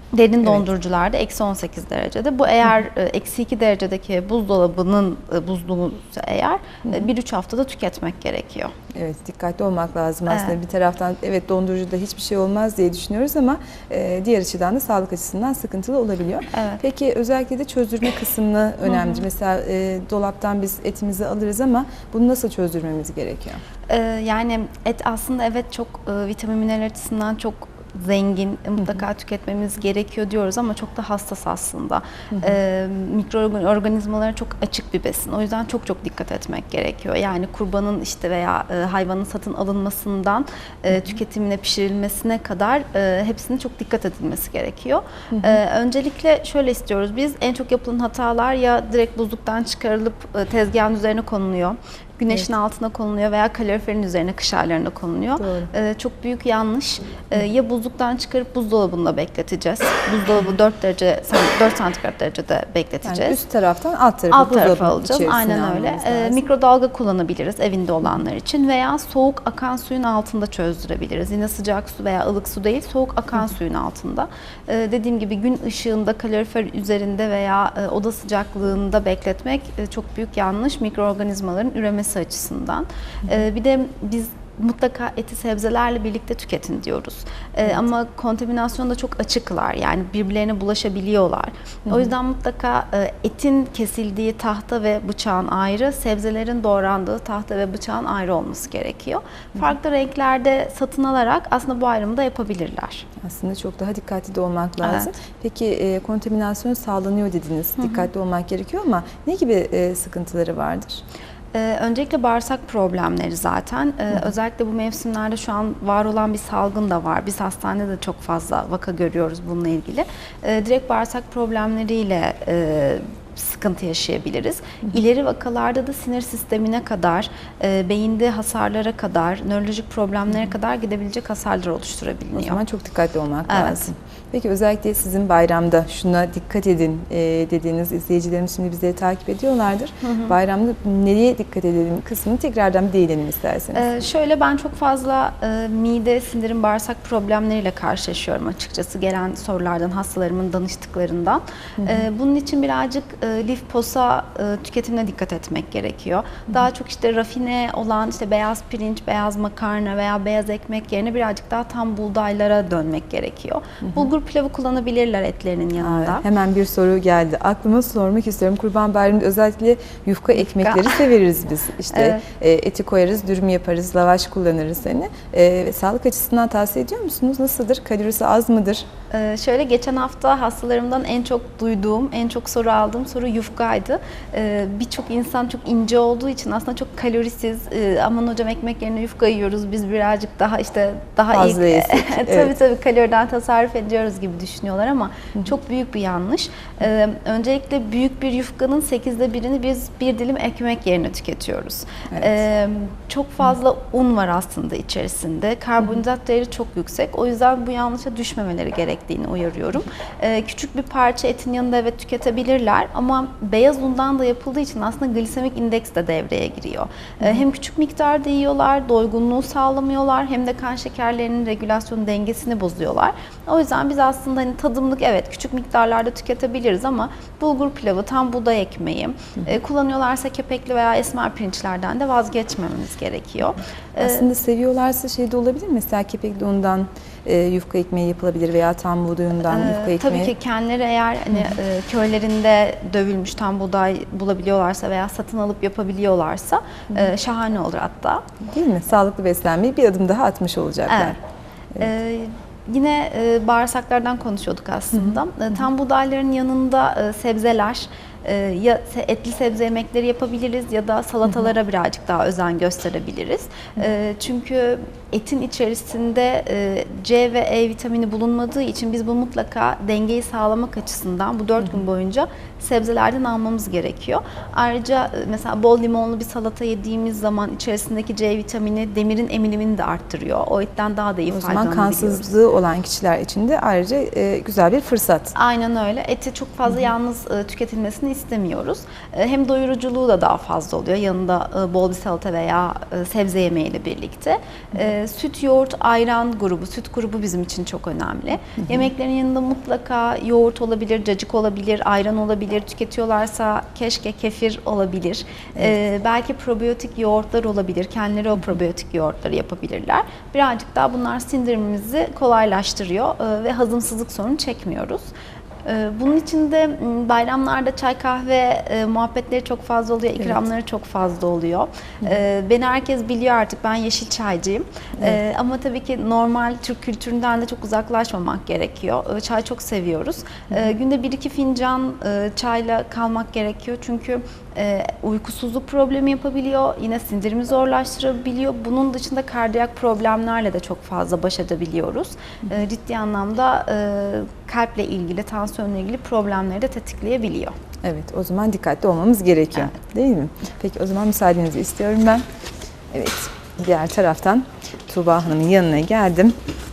Derin dondurucularda eksi 18 derecede. Bu eğer e, eksi 2 derecedeki buzdolabının e, buzluğuysa eğer e, 1-3 haftada tüketmek gerekiyor. Evet dikkatli olmak lazım aslında. Bir taraftan evet dondurucuda hiçbir şey olmaz diye düşünüyoruz ama e, diğer açıdan da sağlık açısından sıkıntılı olabiliyor. Evet. Peki özellikle de çözdürme kısmını önemli. Mesela e, dolaptan biz etimizi alırız ama bunu nasıl çözdürmemiz gerekiyor? Ee, yani et aslında evet çok e, vitamin mineral açısından çok zengin e, mutlaka tüketmemiz gerekiyor diyoruz ama çok da hassas aslında. Ee, mikroorganizmalara çok açık bir besin. O yüzden çok çok dikkat etmek gerekiyor. Yani kurbanın işte veya e, hayvanın satın alınmasından e, tüketimine, pişirilmesine kadar e, hepsine çok dikkat edilmesi gerekiyor. Ee, öncelikle şöyle istiyoruz biz en çok yapılan hatalar ya direkt buzluktan çıkarılıp e, tezgahın üzerine konuluyor. Güneşin altına konuluyor veya kaloriferin üzerine kış aylarında konuluyor. Doğru. Ee, çok büyük yanlış. Ee, ya buzluktan çıkarıp buzdolabında bekleteceğiz. Buzdolabı 4 derece, 4 santigrat derecede Yani bekleteceğiz. üst taraftan alt tarafı Alt buzdolabının alacağız. Aynen öyle. Ee, mikrodalga kullanabiliriz evinde olanlar için veya soğuk akan suyun altında çözdürebiliriz. Yine sıcak su veya ılık su değil, soğuk akan suyun altında. Ee, dediğim gibi gün ışığında kalorifer üzerinde veya e, oda sıcaklığında bekletmek e, çok büyük yanlış mikroorganizmaların üremesi açısından. Ee, bir de biz mutlaka eti sebzelerle birlikte tüketin diyoruz. Ee, ama kontaminasyonda çok açıklar. Yani birbirlerine bulaşabiliyorlar. O yüzden mutlaka e, etin kesildiği tahta ve bıçağın ayrı, sebzelerin doğrandığı tahta ve bıçağın ayrı olması gerekiyor. Farklı renklerde satın alarak aslında bu ayrımı da yapabilirler. Aslında çok daha dikkatli de olmak lazım. Peki e, kontaminasyon sağlanıyor dediniz. Dikkatli olmak gerekiyor ama ne gibi e, sıkıntıları vardır? Ee, öncelikle bağırsak problemleri zaten. Ee, özellikle bu mevsimlerde şu an var olan bir salgın da var. Biz hastanede de çok fazla vaka görüyoruz bununla ilgili. Ee, direkt bağırsak problemleriyle e, sıkıntı yaşayabiliriz. İleri vakalarda da sinir sistemine kadar, e, beyinde hasarlara kadar, nörolojik problemlere kadar gidebilecek hasarlar O oluşturabiliyor. zaman çok dikkatli olmak Evet. lazım. Peki özellikle sizin bayramda şuna dikkat edin e, dediğiniz izleyicilerimiz şimdi bizleri takip ediyorlardır. Bayramda nereye dikkat edelim kısmını tekrardan değinelim isterseniz. Ee, şöyle ben çok fazla e, mide, sindirim, bağırsak problemleriyle karşılaşıyorum açıkçası gelen sorulardan, hastalarımın danıştıklarından. Ee, bunun için birazcık e, lif posa e, tüketimine dikkat etmek gerekiyor. Daha çok işte rafine olan işte beyaz pirinç, beyaz makarna veya beyaz ekmek yerine birazcık daha tam buğdaylara dönmek gerekiyor. Bulgur pilavı kullanabilirler etlerinin yanında. Evet, hemen bir soru geldi. Aklıma sormak istiyorum. Kurban Bayramı'nda özellikle yufka ekmekleri severiz biz. İşte Evet. e, eti koyarız, dürüm yaparız, lavaş kullanırız hani. E, sağlık açısından tavsiye ediyor musunuz? Nasıldır? Kalorisi az mıdır? Ee, şöyle geçen hafta hastalarımdan en çok duyduğum, en çok soru aldığım soru yufkaydı. Ee, Birçok insan çok ince olduğu için aslında çok kalorisiz. Ee, aman hocam ekmek yerine yufka yiyoruz. Biz birazcık daha işte daha Fazla iyi tabii evet. tabii kaloriden tasarruf ediyoruz gibi düşünüyorlar ama çok büyük bir yanlış. Ee, öncelikle büyük bir yufkanın 8'de birini biz bir dilim ekmek yerine tüketiyoruz. Evet. Ee, çok fazla un var aslında içerisinde. Karbonhidrat değeri çok yüksek. O yüzden bu yanlışa düşmemeleri gerektiğini uyarıyorum. Ee, küçük bir parça etin yanında evet tüketebilirler ama beyaz undan da yapıldığı için aslında glisemik indeks de devreye giriyor. Ee, hem küçük miktarda yiyorlar, doygunluğu sağlamıyorlar hem de kan şekerlerinin regülasyon dengesini bozuyorlar. O yüzden biz aslında hani tadımlık evet küçük miktarlarda tüketebiliriz ama bulgur pilavı, tam buğday ekmeği e, kullanıyorlarsa kepekli veya esmer pirinçlerden de vazgeçmememiz gerekiyor. E, Aslında seviyorlarsa şey de olabilir mi? Mesela kepekli undan e, yufka ekmeği yapılabilir veya tam buğday undan Ee, yufka ekmeği. Tabii ki kendileri eğer hani e, köylerinde dövülmüş tam buğday bulabiliyorlarsa veya satın alıp yapabiliyorlarsa e, şahane olur hatta. Değil mi? Sağlıklı beslenmeyi bir adım daha atmış olacaklar. Evet. Ee, yine e, bağırsaklardan konuşuyorduk aslında. E, tam buğdayların yanında e, sebzeler, e, ya etli sebze yemekleri yapabiliriz ya da salatalara birazcık daha özen gösterebiliriz. E, çünkü etin içerisinde e, C ve E vitamini bulunmadığı için biz bu mutlaka dengeyi sağlamak açısından bu 4 gün boyunca sebzelerden almamız gerekiyor. Ayrıca e, mesela bol limonlu bir salata yediğimiz zaman içerisindeki C vitamini demirin eminimini de arttırıyor. O etten daha da iyi O zaman faydalanabiliyoruz. kansızlığı olan kişiler için de ayrıca e, güzel bir fırsat. Aynen öyle. Eti çok fazla yalnız e, tüketilmesini istemiyoruz. E, hem doyuruculuğu da daha fazla oluyor. Yanında e, bol bir salata veya e, sebze yemeğiyle birlikte. E, süt, yoğurt, ayran grubu, süt grubu bizim için çok önemli. Yemeklerin yanında mutlaka yoğurt olabilir, cacık olabilir, ayran olabilir. Tüketiyorlarsa keşke kefir olabilir. E, belki probiyotik yoğurtlar olabilir. Kendileri o probiyotik yoğurtları yapabilirler. Birazcık daha bunlar sindirimimizi kolaylaştırıyor e, ve hazımsızlık sorunu çekmiyoruz. E, Bunun için de m, bayramlarda çay kahve e, muhabbetleri çok fazla oluyor, ikramları çok fazla oluyor. E, Beni herkes biliyor artık ben yeşil çaycıyım. E, Ama tabii ki normal Türk kültüründen de çok uzaklaşmamak gerekiyor. Çay çok seviyoruz. E, Günde bir iki fincan e, çayla kalmak gerekiyor çünkü uykusuzluk problemi yapabiliyor, yine sindirimi zorlaştırabiliyor. Bunun dışında kardiyak problemlerle de çok fazla baş edebiliyoruz. E, ciddi anlamda kalple ilgili, tansiyonla ilgili problemleri de tetikleyebiliyor. Evet, o zaman dikkatli olmamız gerekiyor. Değil mi? Peki o zaman müsaadenizi istiyorum ben. Evet, diğer taraftan Tuğba Hanım'ın yanına geldim.